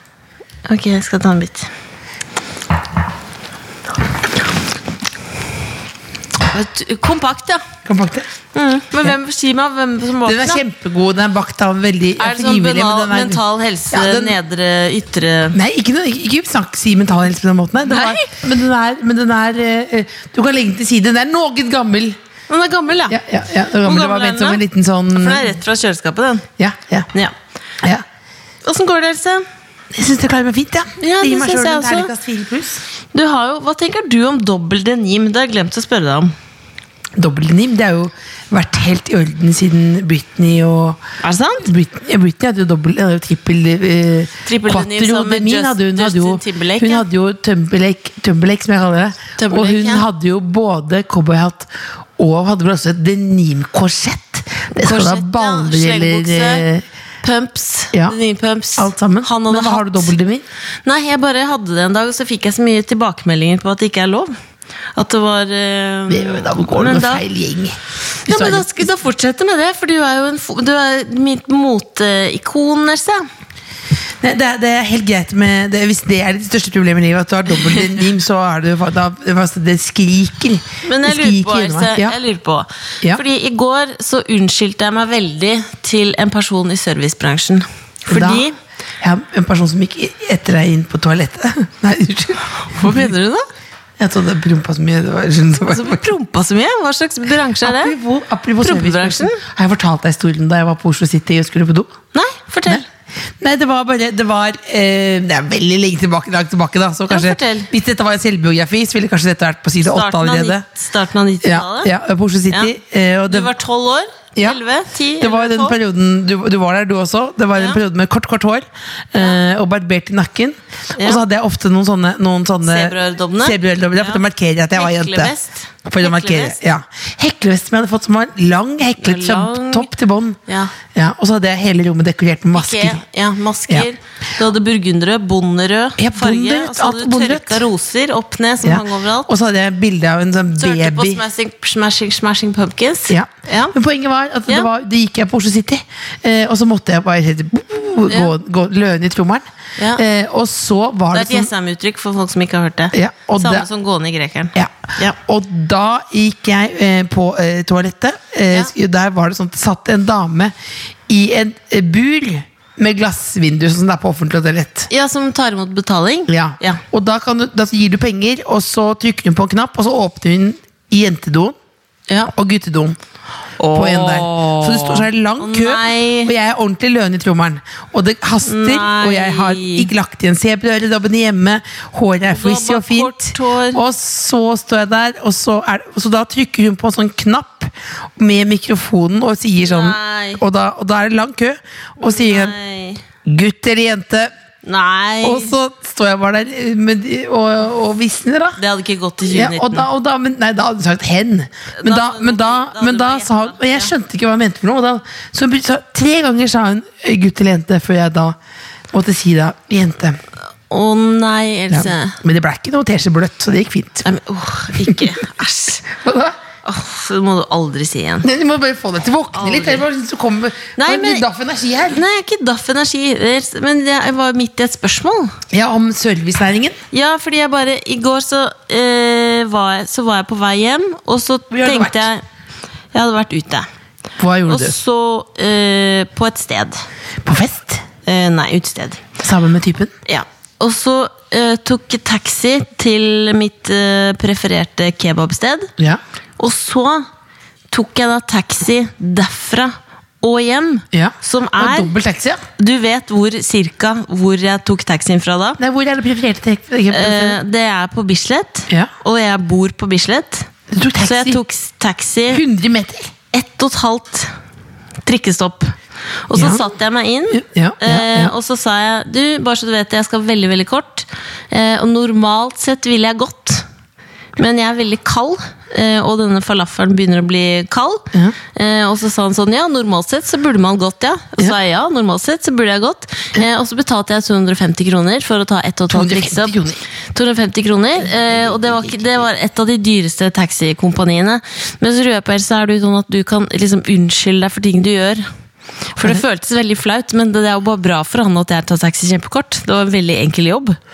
Ok, jeg skal ta en bit. Et- Kompakt, ja. Kan bake det. Mm. Men hvem, si meg hvem som Den er våkna. kjempegod. Den er bakt av veldig jeg Er det fikk sånn ivrig, men banal, den er- mental helse, Ja, den- nedre, ytre Nei, ikke, noe, ikke, ikke snakk, si mental helse på den måten. Her. Den Nei. var, men den er, men den er eh, eh, Du kan legge den til side. Den er noe gammel. Den er gammel, ja. Ja, ja, ja, den var gammel, det var ment som en liten sånn For den er rett fra kjøleskapet, den. Ja, ja, Ja. ja. Åssen går det, Else? Jeg syns det klarer meg fint, ja. det Ja, det gir meg synes selv jeg en også. terningkast fire pluss. Du har jo, Hva tenker du om dobbel denim? Det har jeg glemt å spørre deg om. Dobbeltdenim, det har jo vært helt i orden siden Britney og Er det sant? Britney, ja, Britney hadde jo dobbelt, hadde jo trippel eh, Trippel denim quattro som med denim Just- hadde hun, hadde jo, Justin Timberlake, hun ja. hadde jo Timberlake, Timberlake, som jeg kaller det. Timberlake, og hun ja. hadde jo både cowboyhatt og hadde vel også et denimkorsett. Det skal da Korsett, ja, baller eller slengebukse, eh, Pumps. Ja. Denimpumps. alt sammen. Han hadde Men hva har du hatt. dobbeltdenim? Nei, jeg bare hadde det en dag, og så fikk jeg så mye tilbakemeldinger på at det ikke er lov. At det var eh, Da går det men med da- feil gjeng. Ja, men da, skal- da fortsetter med det, for du er jo en, fo- du er mitt moteikon, Else. Nei, det, er, det er helt greit med det, Hvis det er ditt største problem i livet, at du har dobbelt denim, så er det, jo- da, det skriker. Men Det jeg lurer på, skriker gjennom Else, meg. ja. jeg lurer på. Ja. Fordi i går så unnskyldte jeg meg veldig til en person i servicebransjen. Fordi da, Jeg er en person som gikk etter deg inn på toalettet. Nei, unnskyld. Hvor begynner du nå? Jeg trodde jeg prompa så mye. Det var, det var, Så prompa så mye? Hva slags bransje er det? apropos apropos Prompebransjen? servicebransjen. Har jeg fortalt deg historien da jeg var på Oslo City og skulle på do? Nei, fortell. Nei, det var bare Det var eh, Det er veldig lenge tilbake, langt tilbake, da. Så kanskje, fortell. hvis dette var en selvbiografi, så ville kanskje dette vært på side åtte Starten av, allerede. nitt- starten av Ja, 90-tallet? ja, på Oslo City. Ja. eh, og Du det- var tolv år? Ja. Elleve? Ti? Det var jo den perioden du, du var der, du også. Det var en Ja. periode med kort, kort hår eh, og barbert i nakken. Og Ja. så hadde jeg ofte noen sånne, noen sånne Zebraøredobbene. zebraøredobbene, ja, For Ja. å markere at jeg var jente. Heklevest. For å markere, Heklevest. ja. Heklevest som jeg hadde fått, som var lang, heklet fra Lang. topp til bånn. Ja. Ja, og så hadde jeg hele rommet dekorert med masker. Ja, masker. Ja. Du hadde burgunderrød, bonderød Ja, farge. bonderødt, Og så hadde alt du bonderødt. tørka roser opp ned som Ja. hang overalt. Og så hadde jeg bilde av en sånn Så hørte du på baby. Smashing, smashing, smashing Pumpkins. Ja. Ja. Men poenget var at Ja. det, var, det gikk jeg på Oslo City, eh, og så måtte jeg bare helt, gå, Ja. gå, løne i trommelen. Ja. Eh, og så var Det er det, sånn- et Jessheim-uttrykk for folk som ikke har hørt det. Ja, og Samme det- som gående i grekeren. Ja. Ja. Og da gikk jeg eh, på eh, toalettet. Eh, Ja. sk- Der var det sånn at det satt en dame i en eh, bur med glassvindu, sånn som det er på offentlig toalett. Ja, som tar imot betaling. Ja. Ja. Og da, kan du, da gir du penger, og så trykker hun på en knapp, og så åpner hun i jentedoen Ja. og guttedoen. På en der. Så det står så er det lang Å, kø, nei. og jeg er ordentlig løne i trommelen. Og det haster, Nei. og jeg har ikke lagt igjen zebraøredobbene hjemme. Håret er frizzy bare og fint. kort hår. Og så står jeg der, og så, er, det- så da trykker hun på en sånn knapp med mikrofonen og sier sånn Nei. og da, og da er det lang kø, og sier hun Nei. gutt eller jente. Nei. Og så står jeg bare der med, de- og, og visner, da. Det hadde ikke gått i Ja, 2019. og da, og da, men, nei, da hadde du sagt 'hen'. Men da, men da, men da sa hun Og jeg skjønte ikke hva hun mente. for noe og da, så hun, brukte- sa- Tre ganger sa hun 'gutt eller jente' før jeg da måtte si da 'jente'. Å nei, Ja. Else. Men det ble ikke noe teskjebløtt, så det gikk fint. Nei, men, åh, ikke. Æsj. Hva da? Åh, det må du aldri si igjen. Du må bare få deg til å våkne litt. liksom Aldri. Jeg bare synes du kommer Nei, bare men- litt daff energi her. Nei, jeg er ikke daff energi, men jeg var midt i et spørsmål. Ja, Om servicenæringen. Ja, fordi jeg bare I går så, eh, var, jeg, så var jeg på vei hjem, og så Hvor har du vært? tenkte jeg Jeg hadde vært ute. Hva gjorde Og du? så eh, på et sted. På fest? Eh, nei, utested. Sammen med typen? Ja. Og så eh, tok jeg taxi til mitt eh, prefererte kebabsted. Ja. Og så tok jeg da taxi derfra og hjem, ja. som Det var er Dobbel taxi, ja. Du vet hvor cirka hvor jeg tok taxien fra da? Nei, hvor er det prefererte Eh, det er på Bislett, Ja. og jeg bor på Bislett. Du tok Så taxi? jeg tok s- taxi 100 meter? ett og et halvt trikkestopp. Og så Ja. satte jeg meg inn, Ja, ja, eh, ja. og så sa jeg Du, bare så du vet, jeg skal veldig, veldig kort. Eh, og normalt sett ville jeg gått, men jeg er veldig kald. eh, Og denne falafelen begynner å bli kald. Ja. Eh, og så sa han sånn Ja, normalt sett så burde man gått, ja. Og så sa jeg ja, normalt sett så burde jeg gått. Eh, og så betalte jeg 250 kroner for å ta ett og et halvt 250 trikkestopp. kroner. 250 kroner. Eh, og det var, ikke, det var et av de dyreste taxikompaniene. Men så røper jeg, så er det jo sånn at du kan liksom unnskylde deg for ting du gjør. For det føltes veldig flaut, men det er jo bare bra for han at jeg tar taxi kjempekort. Det var en veldig enkel jobb.